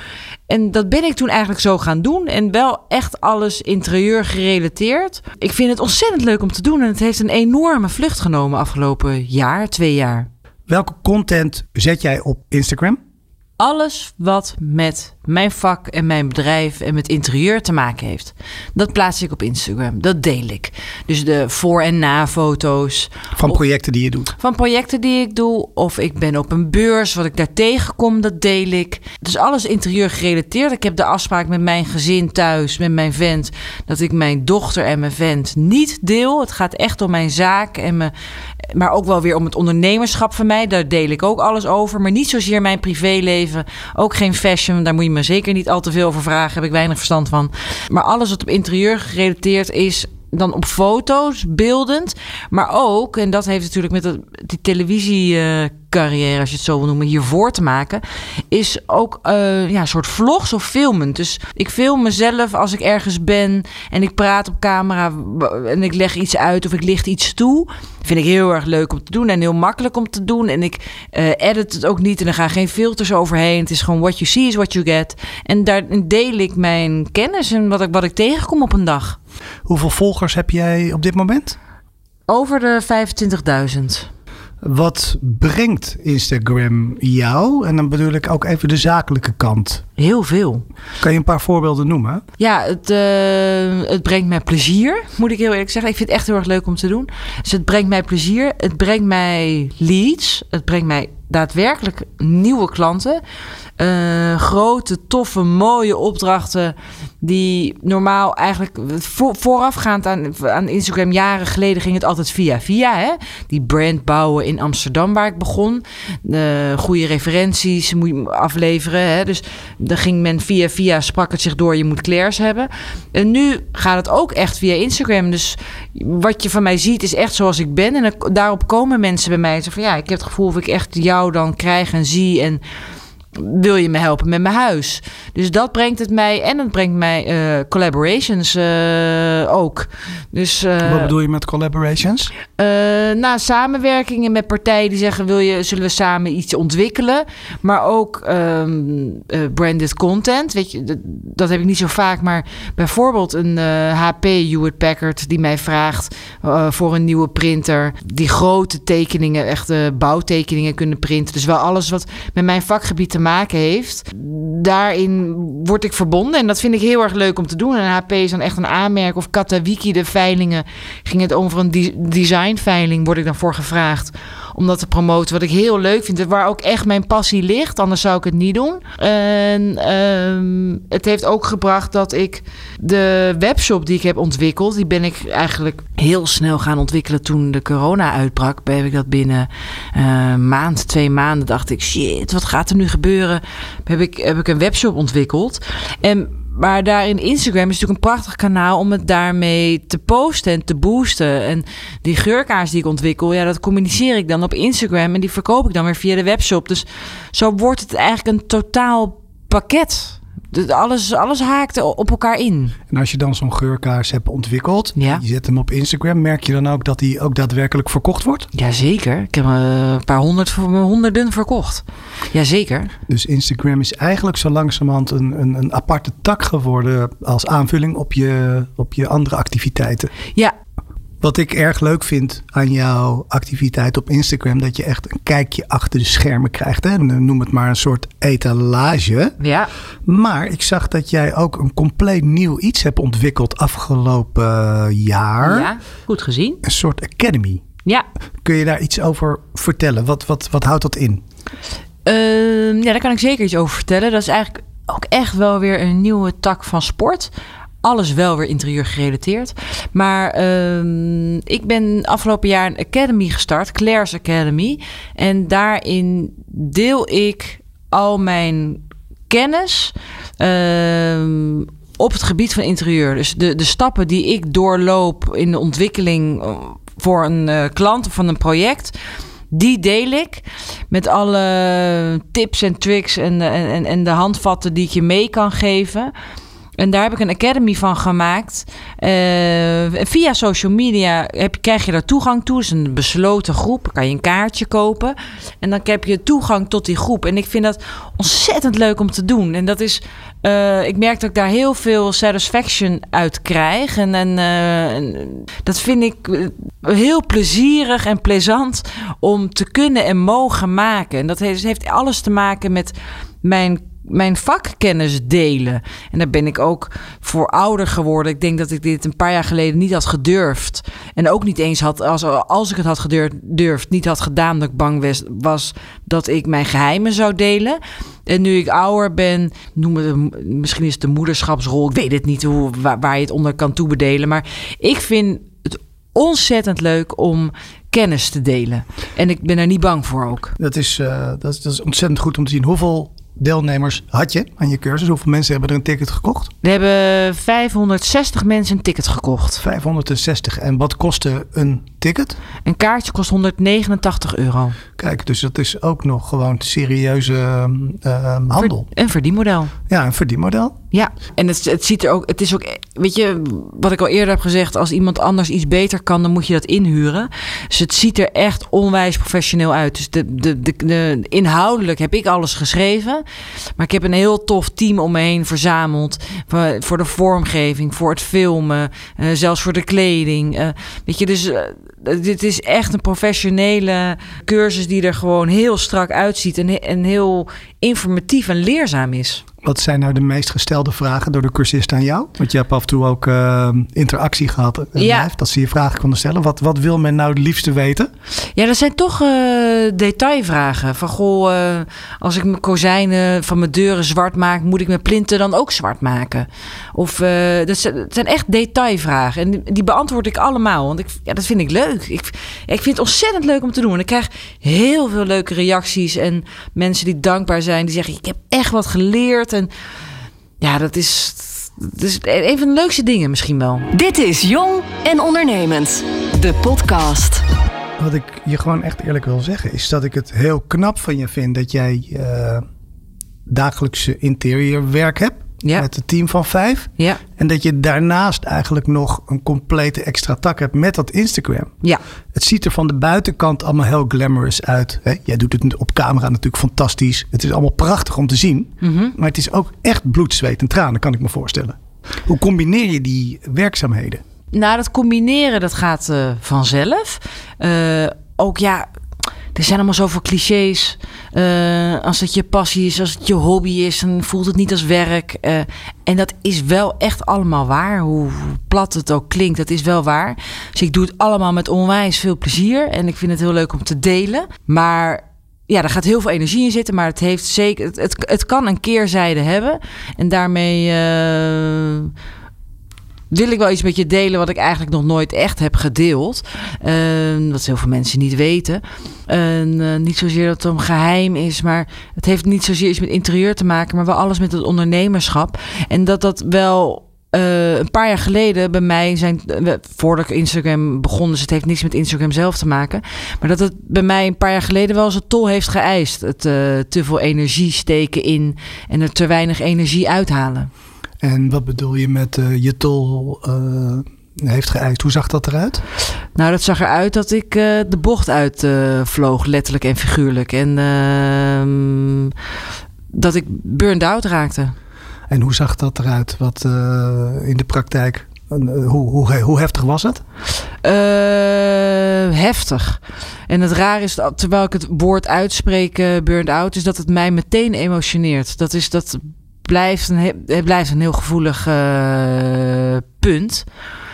En dat ben ik toen eigenlijk zo gaan doen. En wel echt alles interieur gerelateerd. Ik vind het ontzettend leuk om te doen. En het heeft een enorme vlucht genomen afgelopen jaar, twee jaar. Welke content zet jij op Instagram? Alles wat met mijn vak en mijn bedrijf en met interieur te maken heeft. Dat plaats ik op Instagram. Dat deel ik. Dus de voor- en na-foto's Van projecten die je doet. van projecten die ik doe. Of ik ben op een beurs, wat ik daar tegenkom, dat deel ik. Dus alles interieur gerelateerd. Ik heb de afspraak met mijn gezin thuis, met mijn vent... dat ik mijn dochter en mijn vent niet deel. Het gaat echt om mijn zaak en mijn... Maar ook wel weer om het ondernemerschap van mij. Daar deel ik ook alles over. Maar niet zozeer mijn privéleven. Ook geen fashion. Daar moet je me zeker niet al te veel over vragen. Heb ik weinig verstand van. Maar alles wat op interieur gerelateerd is. Dan op foto's, beeldend. Maar ook, en dat heeft natuurlijk met de, die televisiecarrière, als je het zo wil noemen, hiervoor te maken. Is ook eh, ja, een soort vlogs of filmen. Dus ik film mezelf als ik ergens ben en ik praat op camera en ik leg iets uit of ik licht iets toe. Vind ik heel erg leuk om te doen en heel makkelijk om te doen. En ik eh, edit het ook niet en er gaan geen filters overheen. Het is gewoon what you see is what you get. En daar deel ik mijn kennis en wat ik, wat ik tegenkom op een dag. Hoeveel volgers heb jij op dit moment? Over de 25.000. Wat brengt Instagram jou? En dan bedoel ik ook even de zakelijke kant. Heel veel. Kan je een paar voorbeelden noemen? Ja, het, eh, het brengt mij plezier, moet ik heel eerlijk zeggen. Ik vind het echt heel erg leuk om te doen. Dus het brengt mij plezier. Het brengt mij leads. Het brengt mij daadwerkelijk nieuwe klanten. Uh, grote, toffe, mooie opdrachten. Die normaal eigenlijk voorafgaand aan, aan Instagram, jaren geleden ging het altijd via via. Hè? Die brand bouwen in Amsterdam, waar ik begon. Uh, goede referenties moet je afleveren. Hè? Dus dan ging men via via, sprak het zich door, je moet Claire's hebben. En nu gaat het ook echt via Instagram. Dus wat je van mij ziet is echt zoals ik ben. En daarop komen mensen bij mij. Zo van ja, ik heb het gevoel of ik echt jou dan krijg en zie. En wil je me helpen met mijn huis? Dus dat brengt het mij en het brengt mij uh, collaborations uh, ook. Dus, uh, Wat bedoel je met collaborations? nou, samenwerkingen met partijen die zeggen: wil je, zullen we samen iets ontwikkelen? Maar ook um, branded content. Weet je, dat, dat, heb ik niet zo vaak, maar bijvoorbeeld een HP Hewlett Packard die mij vraagt voor een nieuwe printer, die grote tekeningen, echte bouwtekeningen kunnen printen. Dus wel alles wat met mijn vakgebied te maken heeft. Daarin word ik verbonden en dat vind ik heel erg leuk om te doen. En HP is dan echt een aanmerk. Of Katawiki, de veilingen, ging het over een designveiling, word ik dan voor gevraagd om dat te promoten. Wat ik heel leuk vind, waar ook echt mijn passie ligt. Anders zou ik het niet doen. En um, het heeft ook gebracht dat ik de webshop die ik heb ontwikkeld, die ben ik eigenlijk heel snel gaan ontwikkelen toen de corona uitbrak. Heb ik dat binnen uh, maand, twee maanden dacht ik, shit, wat gaat er nu gebeuren? Heb ik, heb ik een webshop ontwikkeld. En maar daar in Instagram is natuurlijk een prachtig kanaal om het daarmee te posten en te boosten. En die geurkaars die ik ontwikkel, ja, dat communiceer ik dan op Instagram en die verkoop ik dan weer via de webshop. Dus zo wordt het eigenlijk een totaal pakket alles, alles haakt op elkaar in. En als je dan zo'n geurkaars hebt ontwikkeld, ja. je zet hem op Instagram, merk je dan ook dat die ook daadwerkelijk verkocht wordt? Jazeker. Ik heb een paar honderd, honderden verkocht. Jazeker. Dus Instagram is eigenlijk zo langzamerhand een, een, een aparte tak geworden als aanvulling op je, op je andere activiteiten. Ja, wat ik erg leuk vind aan jouw activiteit op Instagram, dat je echt een kijkje achter de schermen krijgt. Hè? Noem het maar een soort etalage. Ja. Maar ik zag dat jij ook een compleet nieuw iets hebt ontwikkeld afgelopen jaar. Ja, goed gezien. Een soort academy. Ja. Kun je daar iets over vertellen? Wat, wat, wat houdt dat in? Uh, ja, daar kan ik zeker iets over vertellen. Dat is eigenlijk ook echt wel weer een nieuwe tak van sport alles wel weer interieur gerelateerd. Maar uh, ik ben afgelopen jaar een academy gestart, Claire's Academy. En daarin deel ik al mijn kennis uh, op het gebied van interieur. Dus de, de stappen die ik doorloop in de ontwikkeling eh, voor een uh, klant of van een project. Die deel ik met alle tips en tricks en, en, en de handvatten die ik je mee kan geven. En daar heb ik een academy van gemaakt. Uh, via social media heb, krijg je daar toegang toe. Het is een besloten groep. Kan je een kaartje kopen. En dan heb je toegang tot die groep. En ik vind dat ontzettend leuk om te doen. En dat is. Uh, ik merk dat ik daar heel veel satisfaction uit krijg. En, en uh, dat vind ik heel plezierig en plezant om te kunnen en mogen maken. En dat heeft, heeft alles te maken met mijn mijn vakkennis delen. En daar ben ik ook voor ouder geworden. Ik denk dat ik dit een paar jaar geleden niet had gedurfd. En ook niet eens had, als, als ik het had gedurfd, niet had gedaan dat ik bang was, dat ik mijn geheimen zou delen. En nu ik ouder ben, noem het, misschien is het de moederschapsrol. Ik weet het niet hoe, waar, je het onder kan toebedelen. Maar ik vind het ontzettend leuk om kennis te delen. En ik ben er niet bang voor ook. Dat is, uh, dat dat is ontzettend goed om te zien. Hoeveel deelnemers had je aan je cursus? Hoeveel mensen hebben er een ticket gekocht? We hebben 560 mensen een ticket gekocht. 560. En wat kostte een ticket? Een kaartje kost 189 euro. Kijk, dus dat is ook nog gewoon serieuze uh, handel. Een verdienmodel. Ja, een verdienmodel. Ja, en het, het ziet er ook, het is ook, weet je, wat ik al eerder heb gezegd, als iemand anders iets beter kan, dan moet je dat inhuren. Dus het ziet er echt onwijs professioneel uit. Dus de, de, de, de inhoudelijk heb ik alles geschreven, maar ik heb een heel tof team om me heen verzameld voor, voor de vormgeving, voor het filmen, uh, zelfs voor de kleding. Uh, weet je, dus uh, dit is echt een professionele cursus die er gewoon heel strak uitziet en, en heel informatief en leerzaam is. Wat zijn nou de meest gestelde vragen door de cursist aan jou? Want je hebt af en toe ook uh, interactie gehad. Uh, Ja. live, dat ze je vragen konden stellen. Wat, wat wil men nou het liefste weten? Ja, dat zijn toch eh, detailvragen. Van goh, eh, als ik mijn kozijnen van mijn deuren zwart maak, moet ik mijn plinten dan ook zwart maken? Of eh, dat, zijn, dat zijn echt detailvragen. En die, die beantwoord ik allemaal. Want ik, ja, dat vind ik leuk. Ik, ik vind het ontzettend leuk om te doen. En ik krijg heel veel leuke reacties. En mensen die dankbaar zijn, die zeggen: Ik heb echt wat geleerd. En ja, dat is, dat is een van de leukste dingen misschien wel. Dit is Jong en Ondernemend. De podcast. Wat ik je gewoon echt eerlijk wil zeggen, is dat ik het heel knap van je vind dat jij eh, dagelijkse interiorwerk hebt. Ja. Met een team van vijf. Ja, En dat je daarnaast eigenlijk nog een complete extra tak hebt met dat Instagram. ja. Het ziet er van de buitenkant allemaal heel glamorous uit. Hè? Jij doet het op camera natuurlijk fantastisch. Het is allemaal prachtig om te zien. Maar het is ook echt bloed, zweet en tranen, kan ik me voorstellen. Hoe combineer je die werkzaamheden? Nou, dat combineren, dat gaat eh, vanzelf. Eh, ook ja, er zijn allemaal zoveel clichés. Eh, als het je passie is, als het je hobby is, dan voelt het niet als werk. Eh, en dat is wel echt allemaal waar. Hoe, plat het ook klinkt, dat is wel waar. Dus ik doe het allemaal met onwijs veel plezier. En ik vind het heel leuk om te delen. Maar ja, er gaat heel veel energie in zitten, maar het heeft zeker. Het, het, het kan een keerzijde hebben. En daarmee eh, wil ik wel iets met je delen wat ik eigenlijk nog nooit echt heb gedeeld. Eh, wat heel veel mensen niet weten. En, eh, niet zozeer dat het een geheim is, maar het heeft niet zozeer iets met interieur te maken, maar wel alles met het ondernemerschap. En dat dat wel. eh, een paar jaar geleden bij mij zijn, eh, voordat ik Instagram begon, dus het heeft niks met Instagram zelf te maken, maar dat het bij mij een paar jaar geleden wel eens een tol heeft geëist. Het te veel energie steken in en er te weinig energie uithalen. En wat bedoel je met eh, je tol eh, heeft geëist? Hoe zag dat eruit? Nou, dat zag eruit dat ik eh, de bocht uit vloog, letterlijk en figuurlijk. En ehm, dat ik burned out raakte. En hoe zag dat eruit wat, in de praktijk? Hoe, hoe, hoe heftig was het? Heftig. En het raar is, dat terwijl ik het woord uitspreek, burned out, is dat het mij meteen emotioneert. Dat, is, dat blijft, een, he- het blijft een heel gevoelig eh, punt.